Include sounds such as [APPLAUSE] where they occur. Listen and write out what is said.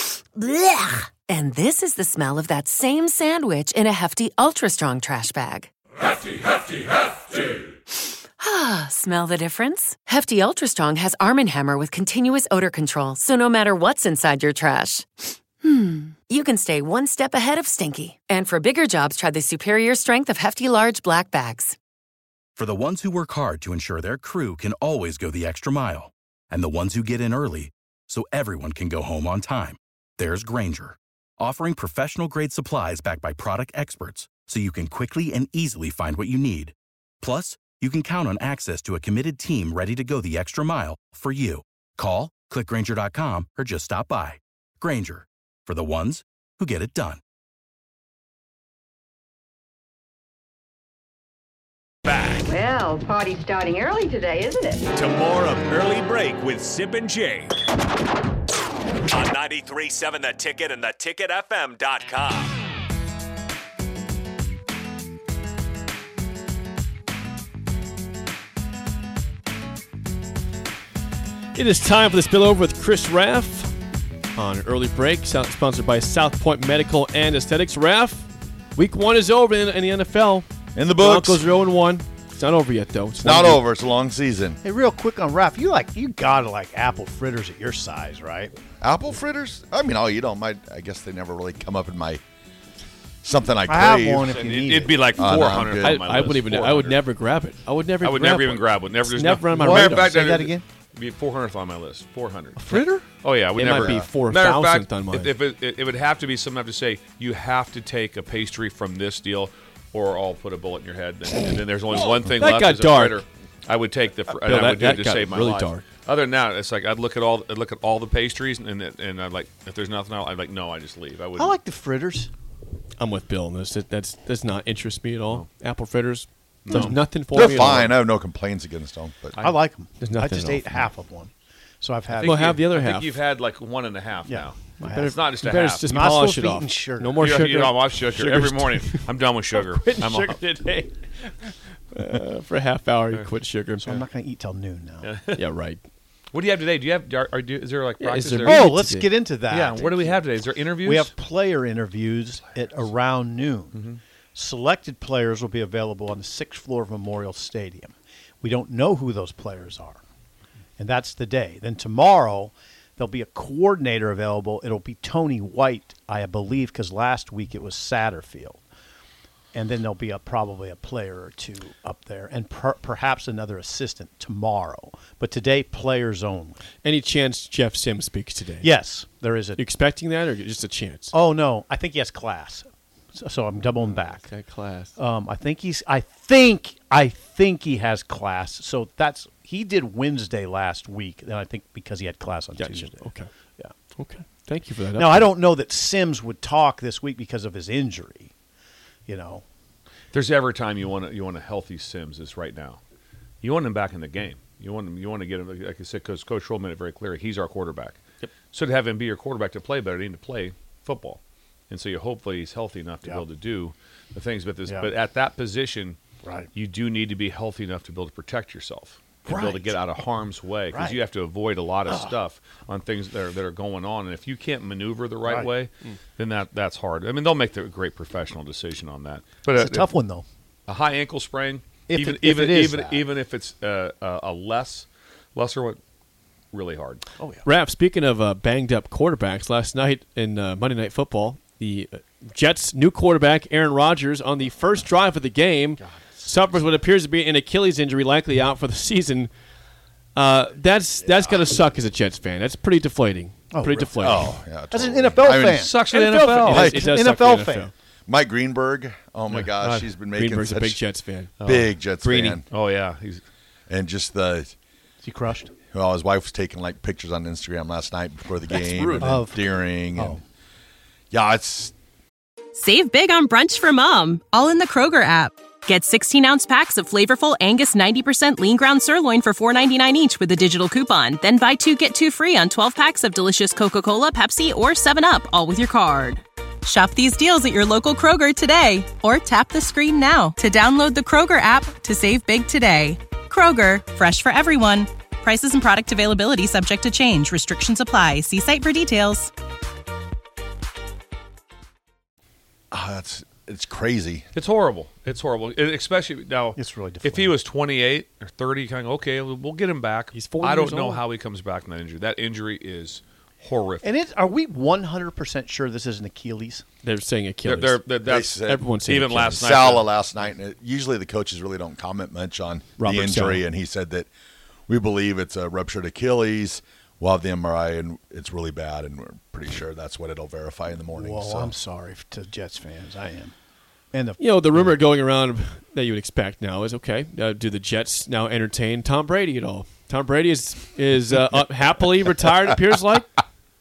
Blech! And this is the smell of that same sandwich in a hefty, ultra strong trash bag. Ah, [SIGHS] smell the difference? Hefty Ultra Strong has Arm & Hammer with continuous odor control, so no matter what's inside your trash, [SNIFFS] hmm, you can stay one step ahead of stinky. And for bigger jobs, try the superior strength of Hefty Large Black Bags. For the ones who work hard to ensure their crew can always go the extra mile, and the ones who get in early so everyone can go home on time, there's Granger, offering professional grade supplies backed by product experts so you can quickly and easily find what you need. Plus, you can count on access to a committed team ready to go the extra mile for you. Call, click clickgranger.com, or just stop by. Granger, for the ones who get it done. Back Well, party's starting early today, isn't it? to more of Early Break with Sip and Jake. On 93.7 The Ticket and theticketfm.com. It is time for the spillover with Chris Raff on early break, so- sponsored by South Point Medical and Aesthetics. Raff, week one is over in, in the NFL. In the The books. Broncos are 0 1. It's not over yet, though. It's Not one over. It's a long season. Hey, real quick on Ralph, you like you gotta like apple fritters at your size, right? Apple fritters? I mean, oh, I'll eat them. I, I guess they never really come up in my something I I have crave. one if you need It'd it. be like Oh, no, I'm 400 good. on week. my I, I list, wouldn't even. I would 400. never grab it. I would never. I would grab never one. even grab one. Never, It's there's never no- on my What? radar. Back Say that again. Be 400th on my list. 400. Fritter? Oh yeah, I would It might never. be 4,000th Matter of fact, on mine. If, if it, it, would have to be something, I have to say you have to take a pastry from this deal, or I'll put a bullet in your head. And, and then [GASPS] there's only one thing That left. got is dark. A fritter. I would take the. Fr- and Bill, I that- would do that it to got save my really life. dark. Other than that, it's like I'd look at all I'd look at all the pastries, and it- and I'd like if there's nothing, I'd like no, I just leave. I would. I like the fritters. I'm with Bill on this. That, that's that's not interest me at all. Apple fritters. There's nothing for They're me. at all. fine. I have no complaints against them. But I, like 'em. There's like them. I nothing just off ate them. half of one, so I've had. Well, have the other I half. Think you've had like one and a half Yeah. now. You it's not just You a better half. just Not polish supposed it to be off. eating sugar. No more You- sugar. You know, I'm sugar every Sugar's- [LAUGHS] morning. I'm done with sugar. Quit I'm sugar today. Uh, for a half hour, you quit sugar. So I'm not going to eat till noon now. yeah, right. What do you have today? Do you have? Are, are, do, is there like Yeah, is practice? there there? meat? Oh, Eat let's today. get into that. yeah. What do we have today? Is there interviews? We have player interviews at around noon. Selected players will be available on the sixth floor of Memorial Stadium. We don't know who those players are. And that's the day. Then tomorrow, there'll be a coordinator available. It'll be Tony White, I believe, because last week it was Satterfield. And then there'll be a, probably a player or two up there, and per, perhaps another assistant tomorrow. But today, players only. Any chance Jeff Sims speaks today? Yes, there is a You expecting that or just a chance? Oh no, I think he has class. So, so I'm doubling back. that class. Um, I think he's. I think. I think he has class. So that's he did Wednesday last week. Then I think because he had class on Gotcha. Tuesday. Okay. Yeah. Okay. Thank you for that. Now I don't know that Sims would talk this week because of his injury. You know. There's every time you want a, you want a healthy Sims is right now. You want him back in the game. You want him. You want to get him. Like I said, because Coach Roll made it very clear he's our quarterback. Yep. So to have him be your quarterback to play better, you need to play football, and so you hopefully he's healthy enough to Yeah. be able to do the things. But this, Yeah. but at that position, Right. you do need to be healthy enough to be able to protect yourself. And be able to Right. get out of harm's way because you Right. have to avoid a lot of stuff on things that are, that are going on. And if you can't maneuver the right, Right. Hmm. way, then that that's hard. I mean, they'll make the great professional decision on that. But It's a uh, tough one though. a high ankle sprain, If even it- if even it is even that. even if it's uh, a, a less lesser one, really hard. Oh yeah. Raph, speaking of uh, banged up quarterbacks, last night in uh, Monday Night Football, the uh, Jets' new quarterback, Aaron Rodgers, on the first drive of the game, suffers what appears to be an Achilles injury, likely out for the [LAUGHS] season. Uh, that's that's going to suck as a Jets fan. That's pretty deflating. Oh, pretty really? deflating. oh, yeah. As an totally. NFL I mean, fan. sucks for the NFL fan. NFL. It, Like, it does suck NFL for the fan. Mike Greenberg. Oh my gosh, God. he's been making Greenberg's Uh, a such big Jets fan. big Jets Greeny. fan, Oh yeah, he's and just the. Is he crushed? Well, his wife was taking like pictures on Instagram last night before the That's game, rude. and then Of- during. and- Oh. yeah, it's Save big on brunch for mom, all in the Kroger app. Get 16 ounce packs of flavorful Angus 90% lean ground sirloin for $4.99 each with a digital coupon. Then buy two get two free on 12 packs of delicious Coca Cola, Pepsi, or 7UP, all with your card. Shop these deals at your local Kroger today or tap the screen now to download the Kroger app to save big today. Kroger, fresh for everyone. Prices and product availability subject to change. Restrictions apply. See site for details. Ah, that's it's crazy. It's horrible. It's horrible. It- especially now. It's really If he was 28 or 30, kind of okay, we'll we'll get him back. He's 40 I don't years know old. how he comes back from that injury. That injury is horrific. And it, are we 100% sure this isn't Achilles? They're saying Achilles. They're- they're- that's- They said- everyone's saying even Achilles. last night- Sala last night. and it- Usually the coaches really don't comment much on Robert the injury, Sala. and he said that we believe it's a ruptured Achilles. We'll have the MRI, and it's really bad, and we're pretty sure that's what it'll verify in the morning. Well, so. I'm sorry to Jets fans. I am. And the You know, the rumor going around that you would expect now is okay. Uh, do the Jets now entertain Tom Brady at all? Tom Brady is is uh, up- [LAUGHS] happily retired. It appears like.